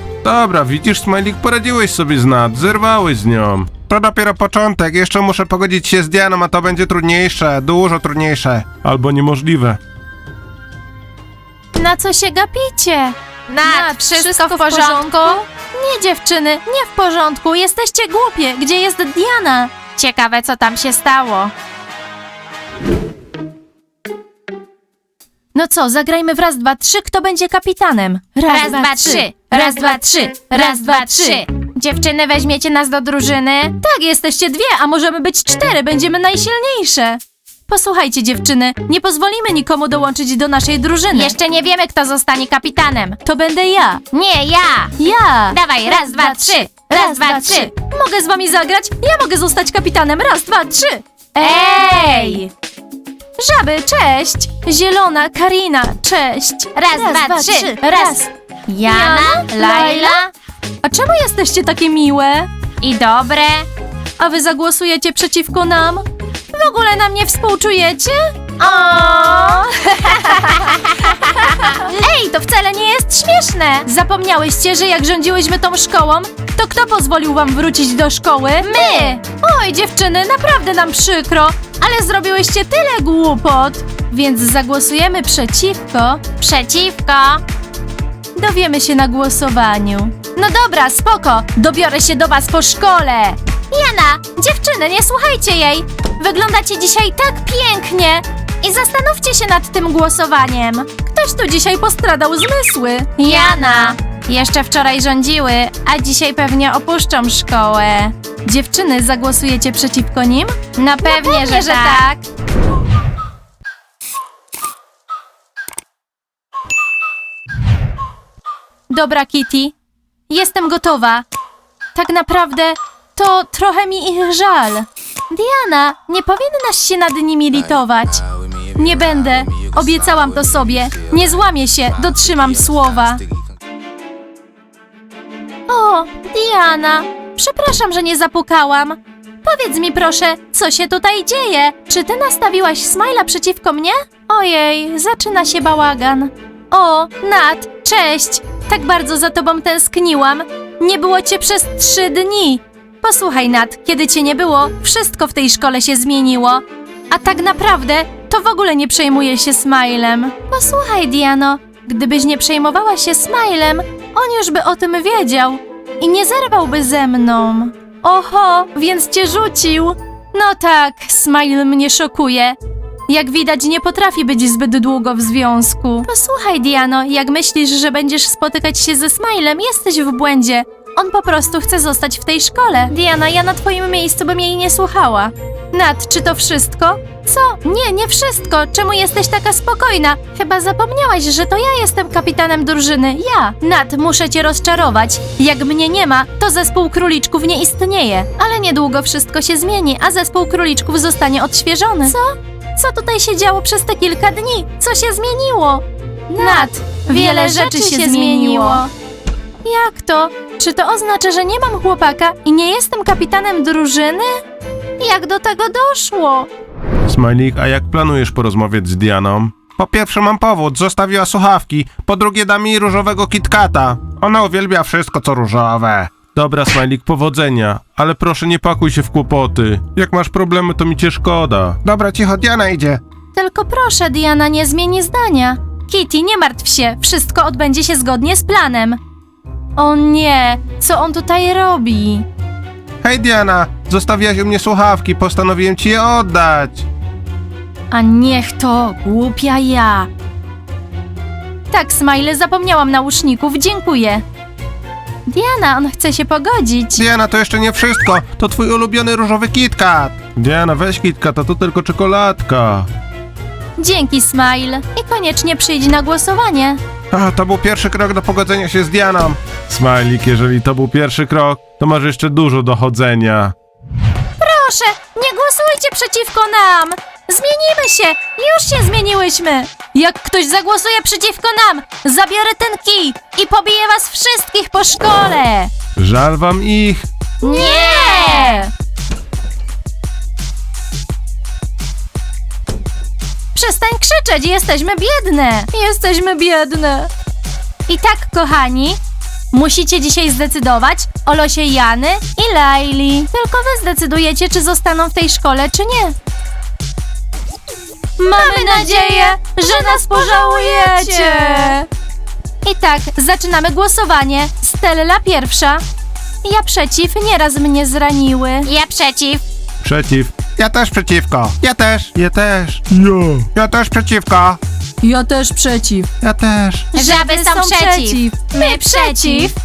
Dobra, widzisz, Smajlik, poradziłeś sobie z Nat, zerwałeś z nią. To dopiero początek. Jeszcze muszę pogodzić się z Dianą, a to będzie trudniejsze. Dużo trudniejsze. Albo niemożliwe. Na co się gapicie? Nad, wszystko, w porządku? Nie, dziewczyny, nie w porządku. Jesteście głupie. Gdzie jest Diana? Ciekawe, co tam się stało. No co, zagrajmy w raz, dwa, trzy. Kto będzie kapitanem? Raz, dwa, trzy. Raz, dwa, trzy. Raz, dwa, trzy. Dziewczyny, weźmiecie nas do drużyny? Tak, jesteście dwie, a możemy być cztery. Będziemy najsilniejsze. Posłuchajcie, dziewczyny, nie pozwolimy nikomu dołączyć do naszej drużyny. Jeszcze nie wiemy, kto zostanie kapitanem. To będę ja. Nie, ja. Ja. Dawaj, raz, dwa, trzy. Raz, dwa, trzy. Mogę z wami zagrać? Ja mogę zostać kapitanem. Raz, dwa, trzy. Ej! Żaby, cześć. Zielona, Karina, cześć. Raz, dwa, trzy. Raz. Jana, Laila A czemu jesteście takie miłe? i dobre. A wy zagłosujecie przeciwko nam? W ogóle nam nie współczujecie? O! Ej, to wcale nie jest śmieszne! Zapomniałyście, że jak rządziłyśmy tą szkołą, to kto pozwolił wam wrócić do szkoły? My! Oj, dziewczyny, naprawdę nam przykro, ale zrobiłyście tyle głupot. Więc zagłosujemy przeciwko. Przeciwko. Dowiemy się na głosowaniu. No dobra, spoko, dobiorę się do was po szkole. Jana, dziewczyny, nie słuchajcie jej. Wyglądacie dzisiaj tak pięknie. I zastanówcie się nad tym głosowaniem. Ktoś tu dzisiaj postradał zmysły. Jana. Jeszcze wczoraj rządziły, a dzisiaj pewnie opuszczą szkołę. Dziewczyny, zagłosujecie przeciwko nim? No pewnie, że, tak. Dobra, Kitty. Jestem gotowa. Tak naprawdę to trochę mi ich żal. Diana, nie powinnaś się nad nimi litować. Nie będę. Obiecałam to sobie. Nie złamię się, dotrzymam słowa. O, Diana, przepraszam, że nie zapukałam. Powiedz mi proszę, co się tutaj dzieje? Czy ty nastawiłaś Smajla przeciwko mnie? Ojej, zaczyna się bałagan. O, Nat, cześć! Tak bardzo za tobą tęskniłam. Nie było cię przez trzy dni. Posłuchaj, Nat, kiedy cię nie było, wszystko w tej szkole się zmieniło. A tak naprawdę to w ogóle nie przejmuję się Smilem. Posłuchaj, Diano, gdybyś nie przejmowała się Smilem, on już by o tym wiedział i nie zerwałby ze mną. Oho, więc cię rzucił. No tak, Smile mnie szokuje. Jak widać, nie potrafi być zbyt długo w związku. Posłuchaj, Diano, jak myślisz, że będziesz spotykać się ze Smilem, jesteś w błędzie. On po prostu chce zostać w tej szkole. Diana, ja na twoim miejscu bym jej nie słuchała. Nat, czy to wszystko? Co? Nie, nie wszystko. Czemu jesteś taka spokojna? Chyba zapomniałaś, że to ja jestem kapitanem drużyny. Ja. Nat, muszę cię rozczarować. Jak mnie nie ma, to zespół króliczków nie istnieje. Ale niedługo wszystko się zmieni, a zespół króliczków zostanie odświeżony. Co? Co tutaj się działo przez te kilka dni? Co się zmieniło? Nat, wiele rzeczy się zmieniło. Jak to? Czy to oznacza, że nie mam chłopaka i nie jestem kapitanem drużyny? Jak do tego doszło? Smajlik, a jak planujesz porozmawiać z Dianą? Po pierwsze mam powód, zostawiła słuchawki. Po drugie da mi różowego KitKata. Ona uwielbia wszystko co różowe. Dobra, Smajlik, powodzenia, ale proszę nie pakuj się w kłopoty. Jak masz problemy, to mi cię szkoda. Dobra, cicho, Diana idzie. Tylko proszę, Diana, nie zmieni zdania. Kitty, nie martw się, wszystko odbędzie się zgodnie z planem. O nie, co on tutaj robi? Hej, Diana, zostawiłaś u mnie słuchawki, postanowiłem ci je oddać. A niech to, głupia ja. Tak, Smile, zapomniałam nauszników, dziękuję. Diana, on chce się pogodzić. Diana, to jeszcze nie wszystko. To twój ulubiony różowy KitKat. Diana, weź KitKata, to tylko czekoladka. Dzięki, Smile. I koniecznie przyjdź na głosowanie. A, to był pierwszy krok do pogodzenia się z Dianą. Smajlik, jeżeli to był pierwszy krok, to masz jeszcze dużo dochodzenia. Proszę, nie głosujcie przeciwko nam! Zmienimy się! Już się zmieniłyśmy! Jak ktoś zagłosuje przeciwko nam, zabiorę ten kij i pobiję was wszystkich po szkole! Żal wam ich. Nie! Przestań krzyczeć, jesteśmy biedne! Jesteśmy biedne! I tak, kochani, musicie dzisiaj zdecydować o losie Jany i Laili. Tylko wy zdecydujecie, czy zostaną w tej szkole, czy nie. Mamy nadzieję, że nas pożałujecie! I tak, zaczynamy głosowanie. Stella pierwsza. Ja przeciw, nieraz mnie zraniły. Ja przeciw. Przeciw. Ja też przeciwko. Ja też. Ja też. Ja. Ja też przeciwko. Ja też przeciw. Ja też. Żaby są przeciw. My przeciw.